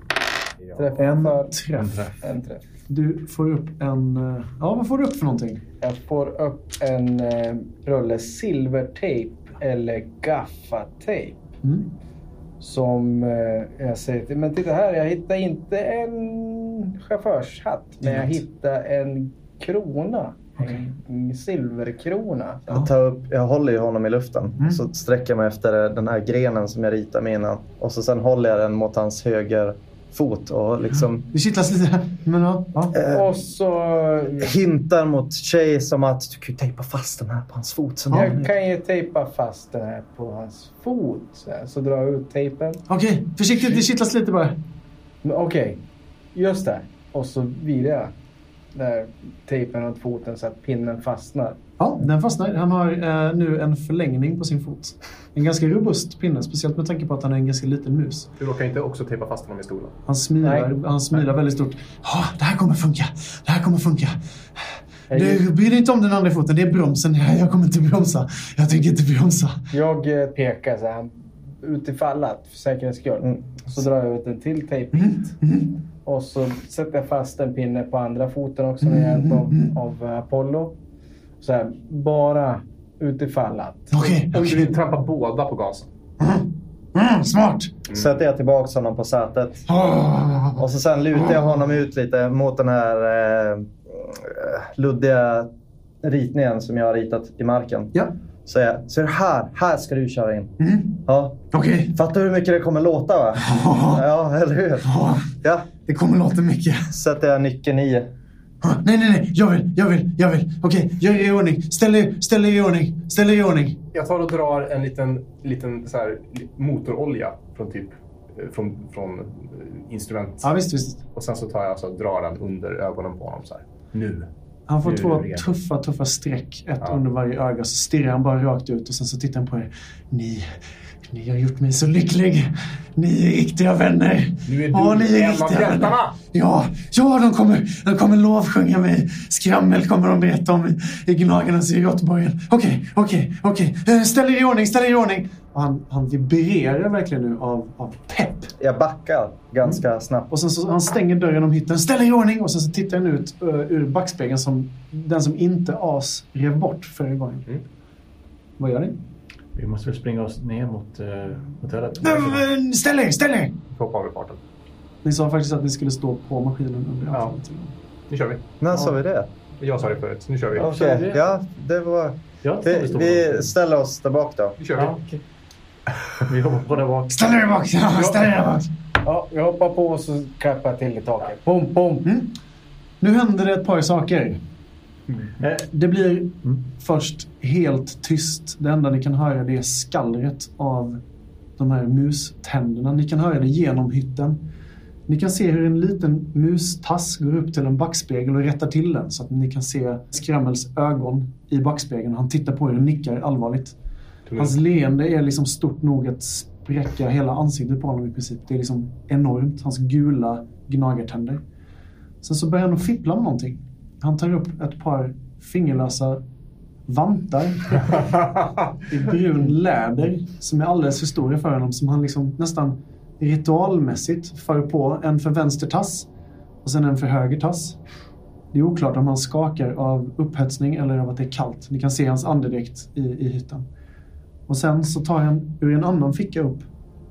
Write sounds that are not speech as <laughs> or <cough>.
Träff En för träff. en träff. Du får upp en... eh, Ja, vad får du upp för någonting? Jag får upp en eh, rulle silvertejp eller gaffatejp. Mm. Som eh, jag säger till, men titta här, jag hittar inte en chaufförshatt, men jag hittar en krona. En silverkrona. Ja. Jag, tar upp, jag håller ju honom i luften. Mm. Så sträcker jag mig efter den här grenen som jag ritade med innan. Och så sen håller jag den mot hans höger fot och liksom eh, Det kittlas lite. här, Men ja. ja. Och så... hintar mot tjej som att du kan ju tejpa fast den här på hans fot. Så nu- Jag kan ju tejpa fast den här på hans fot. Så, här, så drar jag ut tejpen. Okej, försiktigt. Det kittlas lite bara. Men Okej, just det. Och så virar jag där tejpen runt foten så att pinnen fastnar. Ja, den fastnar. Han har eh, nu en förlängning på sin fot. En ganska robust pinne, speciellt med tanke på att han är en ganska liten mus. Du råkar inte också tejpa fast honom i stolen? Han smilar, Nej. han smilar väldigt stort. Ja, det här kommer funka. Det här kommer funka. Jag, Du bryr dig inte om den andra foten, det är bromsen. Nej, jag kommer inte bromsa. Jag tänker inte bromsa. jag eh, pekar så här utifall att, för säkerhets skull. Mm. Så drar jag ut en till tejp hit. Mm. Och så sätter jag fast en pinne på andra foten också med hjälp av, av eh, Apollo. Så här, bara utifall att. Okej, Om du okej. vill trampa båda på gasen. Mm, smart! Sätter jag tillbaka honom på sätet. Ah. Och så sen lutar jag honom ut lite mot den här eh, luddiga ritningen som jag har ritat i marken. Ja. Så jag, så är det här, här ska du köra in. Mm, Ja. okej. Fattar du hur mycket det kommer låta <laughs> va? Ah, Ja, eller hur? ah, Ja. Det kommer låta mycket. Sätter jag nyckeln i. Ah, Nej, nej, nej. Jag vill, jag vill, jag vill. Okej, gör er i ordning. Ställ er, ställ er i ordning. Ställ er i ordning. Jag tar och drar en liten, liten så här, li- motorolja från typ eh, från, från eh, instrument. Ja, visst, visst. Och sen så tar jag alltså och drar den under ögonen på honom så här. Nu. Han får Nu är två det rent. tuffa, tuffa streck. Ett Ja. under varje öga. Så stirrar han bara rakt ut och sen så tittar han på er. Ni, ni har gjort mig så lycklig. Ni är riktiga vänner. Nu är du Ja, ni är en av riktiga vänner. hjältarna. Ja, ja de, kommer, de kommer lovsjunga mig. Skrammel kommer de berätta om i- i Gnagarnas i Göteborgen. Okej, okej, okej. Eh, Ställ er i ordning, ställ er i ordning. Och han, han vibrerar verkligen nu av, av pepp. Jag backar ganska snabbt. Och sen så han stänger dörren om hytten, ställer i ordning och sen så tittar han ut eh, ur backspegeln som den som inte as rev bort förra gången. Mm. Vad gör ni? Vi måste väl springa oss ner mot eh, hotellet. Mm, Ställ er, ställ er! Hoppa av i farten. Ni sa faktiskt att ni skulle stå på maskinen under Ja. anfallet. Nu kör vi. När sa vi det? Jag sa det förut, så nu kör vi. Okej, det. ja. Det var... Ja, Vi, vi ställer oss där bak då. Nu kör vi. Ja, <laughs> okej. Vi hoppar på där bak. Ställ er bak! <laughs> Ja, ställ er bak! Ja, jag hoppar på och så klappar jag till i taket. Pom, pom. Mm. Nu händer det ett par saker. Mm. Eh, Det blir först helt tyst. Det enda ni kan höra det är skallret av de här muständerna. Ni kan höra det genom hytten. Ni kan se hur en liten mustass går upp till en backspegel och rättar till den så att ni kan se Skrammels ögon i backspegeln. Han tittar på er och nickar allvarligt. Hans leende är liksom stort nog att spräcka hela ansiktet på honom i princip. Det är liksom enormt. Hans gula gnagartänder. Sen så börjar han att fippla med någonting. Han tar upp ett par fingerlösa vantar i brun läder som är alldeles för stora för honom. Som han liksom nästan ritualmässigt för på en för vänster tass och sen en för höger tass. Det är oklart om han skakar av upphetsning eller av att det är kallt. Ni kan se hans andedräkt i, i hytten. Och sen så tar han ur en annan ficka upp.